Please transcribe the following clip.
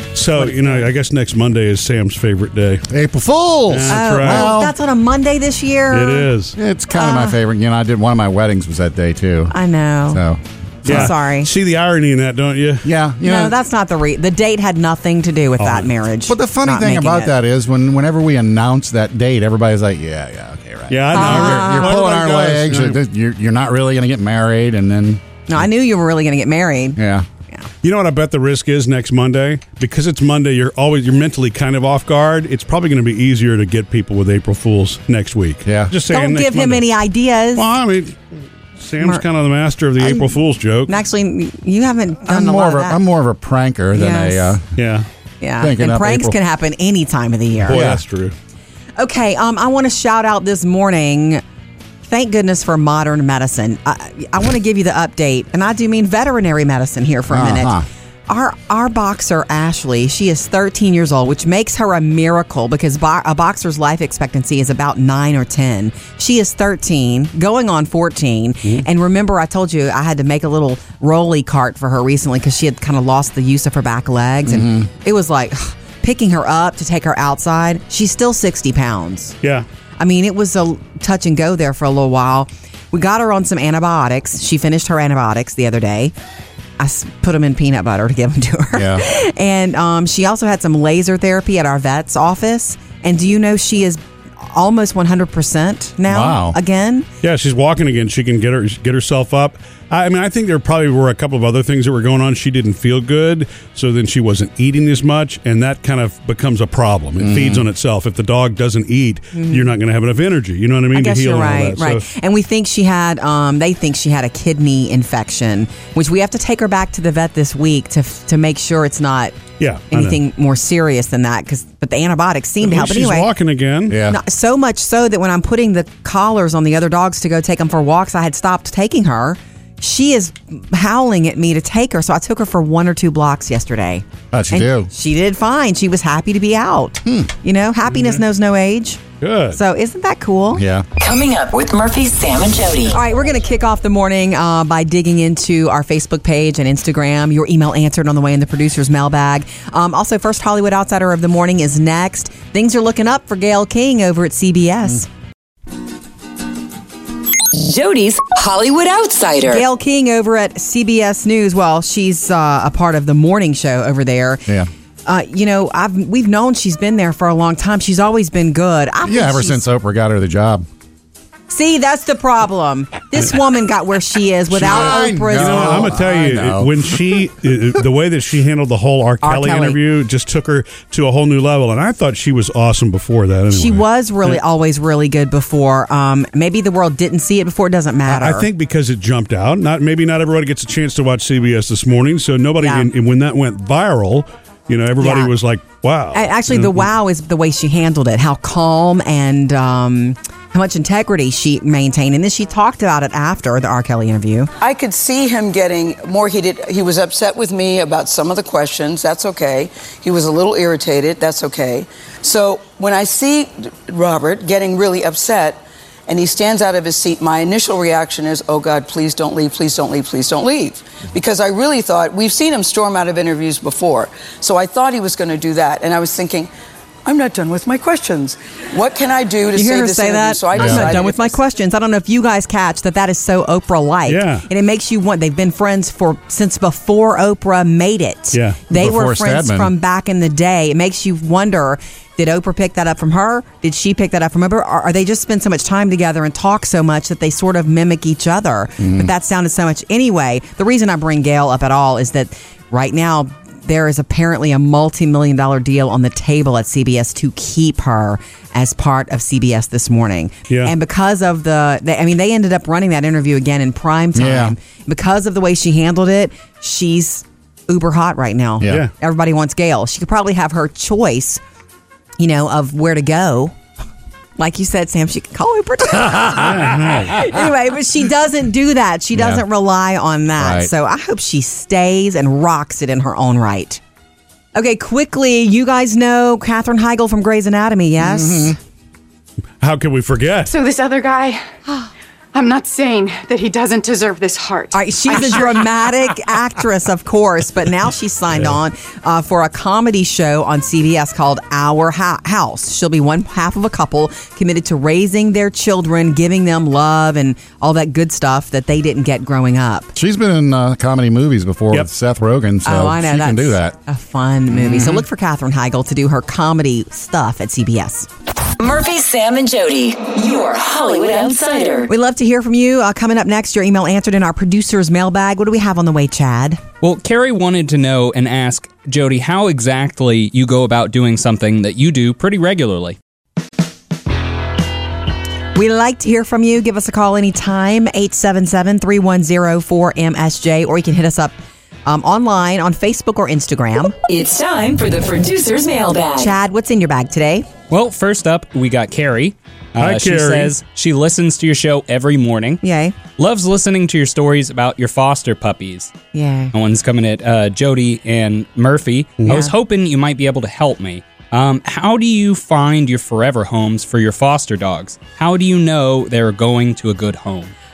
so, you know, I guess next Monday is Sam's favorite day. April Fools. That's Oh, right. well, Well- that's on a Monday this year. It is. It's kind of my favorite. You know, I did one of my weddings was that day too. I know. So I'm sorry. See the irony in that, don't you? Oh. yeah, you no, know that's not the re- the date had nothing to do with that marriage. But the funny Not thing making about it. that is when whenever we announce that date, everybody's like, yeah, yeah, okay, right. Yeah, I know. Ah. You're One of pulling them our guys, legs. you know. You're, you're- you're not really going to get married, and then no, I knew you were really going to get married. yeah, You know what I bet the risk is next Monday? Because it's Monday, you're always you're mentally kind of off guard. It's probably going to be easier to get people with April Fools next week. Yeah. Just saying. Don't next give him Monday. any ideas. Well, I mean, Sam's Mar- kind of the master of the April Fools joke. Actually, you haven't done I'm a more lot of of a that. am more of a pranker than Yes. a uh, yeah. yeah, thinking and up pranks April. can happen any time of the year. Boy, Yeah. that's true. Okay, um, I want to shout out this morning. Thank goodness for modern medicine. I, I want to give you the update, and I do mean veterinary medicine here for a Uh-huh. minute. Our our boxer Ashley, she is 13 years old, which makes her a miracle because bo- a boxer's life expectancy is about nine or 10. She is 13, going on 14. And remember, I told you I had to make a little rolly cart for her recently because she had kind of lost the use of her back legs, and it was like picking her up to take her outside. She's still 60 pounds. Yeah. I mean, it was a touch and go there for a little while. We got her on some antibiotics. She finished her antibiotics the other day. I s- put them in peanut butter to give them to her. Yeah. And um, she also had some laser therapy at our vet's office. And do you know she is almost 100% now Wow. again? Yeah, she's walking again. She can get her get herself up. I mean, I think there probably were a couple of other things that were going on. She didn't feel good, so then she wasn't eating as much, and that kind of becomes a problem. It Mm. feeds on itself. If the dog doesn't eat, you're not going to have enough energy. You know what I mean? I guess to heal you're and all right, that. So- right. And we think she had, um, they think she had a kidney infection, which we have to take her back to the vet this week to f- to make sure it's not yeah. I know. anything more serious than that. Because but the antibiotics seem to help. But She's anyway, walking again. yeah. Not- so much so that when I'm putting the collars on the other dogs to go take them for walks, I had stopped taking her. She is howling at me to take her, so I took her for one or two blocks yesterday. How'd you And do? Hmm. She did fine. She was happy to be out. You know, happiness knows no age. Good. So isn't that cool? Mm-hmm. Yeah. Coming up with Murphy, Sam, and Jody. All right, we're going to kick off the morning uh, by digging into our Facebook page and Instagram. Your email answered on the way in the producer's mailbag. Um, also, First Hollywood Outsider of the Morning is next. Things are looking up for Gail King over at CBS. Jody's Hollywood Outsider. Gail King over at CBS News. Well, she's uh, a part of the morning show over there. Yeah. Uh, you know, I've we've known she's been there for a long time. She's always been good. I think Yeah, ever she's- since uh, Oprah got her the job. See, that's the problem. This woman got where she is without I Oprah's. know. You know, Oh, I'm gonna tell I you know. it- when she, it- the way that she handled the whole R. R. Kelly, Kelly. interview, just took her to a whole new level. And I thought she was awesome before that. Anyway. She was really always really good before. Um, maybe the world didn't see it before. It doesn't matter. I think because it jumped out. Not maybe not everybody gets a chance to watch CBS this morning. So nobody. Yeah. And, and when that went viral, you know, everybody Yeah. was like, "Wow!" A- Actually, You the know, wow is the way she handled it, how calm and um, how much integrity she maintained. And then she talked about it after the R. Kelly interview. I could see him getting more heated. He was upset with me about some of the questions. That's okay. He was a little irritated. That's okay. So when I see Robert getting really upset and he stands out of his seat, my initial reaction is, oh God, please don't leave, please don't leave, please don't leave. Because I really thought, we've seen him storm out of interviews before. So I thought he was going to do that. And I was thinking, I'm not done with my questions. What can I do to You save hear her this say interview? that? So I I'm not decided done with if my it's- questions. I don't know if you guys catch that that is so Oprah like. Yeah. And it makes you want, they've been friends for since before Oprah made it. Yeah. They were Before friends Stadman. from back in the day. It makes you wonder did Oprah pick that up from her? Did she pick that up from Oprah? Or or they just spend so much time together and talk so much that they sort of mimic each other? But that sounded so much. Anyway, the reason I bring Gail up at all is that right now, there is apparently a multi million dollar deal on the table at CBS to keep her as part of CBS this morning. Yeah. And because of the, they, I mean, they ended up running that interview again in prime time. Because of the way she handled it, she's uber hot right now. Yeah. Yeah. Everybody wants Gail. She could probably have her choice, you know, of where to go. Like you said, Sam, she could call Uber. anyway, but she doesn't do that. She Mm-hmm. Yeah. doesn't rely on that. Right. So I hope she stays and rocks it in her own right. Okay, quickly, you guys know Katherine Heigl Mm-hmm. from Grey's Anatomy, yes? How can we forget? So this other guy, I'm not saying that he doesn't deserve this heart. All right, she's a dramatic actress, of course, but now she's signed on uh, for a comedy show on CBS called Our Ho- House. She'll be one half of a couple committed to raising their children, giving them love, and all that good stuff that they didn't get growing up. She's been in uh, comedy movies before Yep. with Seth Rogen, so oh, I know she that's can do that. Mm-hmm. a fun movie. So look for Katherine Heigl to do her comedy stuff at CBS. Murphy, Sam, and Jody, your Hollywood outsider. We love to hear from you. Uh, coming up next, your email answered in our producer's mailbag. What do we have on the way, Chad? Well, Carrie wanted to know and ask Jody how exactly you go about doing something that you do pretty regularly. We like to hear from you. Give us a call anytime, 877-310-4MSJ, or you can hit us up um, online on Facebook or Instagram. It's time for the producer's mailbag. Chad, what's in your bag today? Well, first up, we got Carrie. Uh, Hi, she Carrie. says she listens to your show every morning. Yay. Loves listening to your stories about your foster puppies. Yay. That one's coming at uh, Jody and Murphy. I was hoping you might be able to help me. Um, how do you find your forever homes for your foster dogs? How do you know they're going to a good home?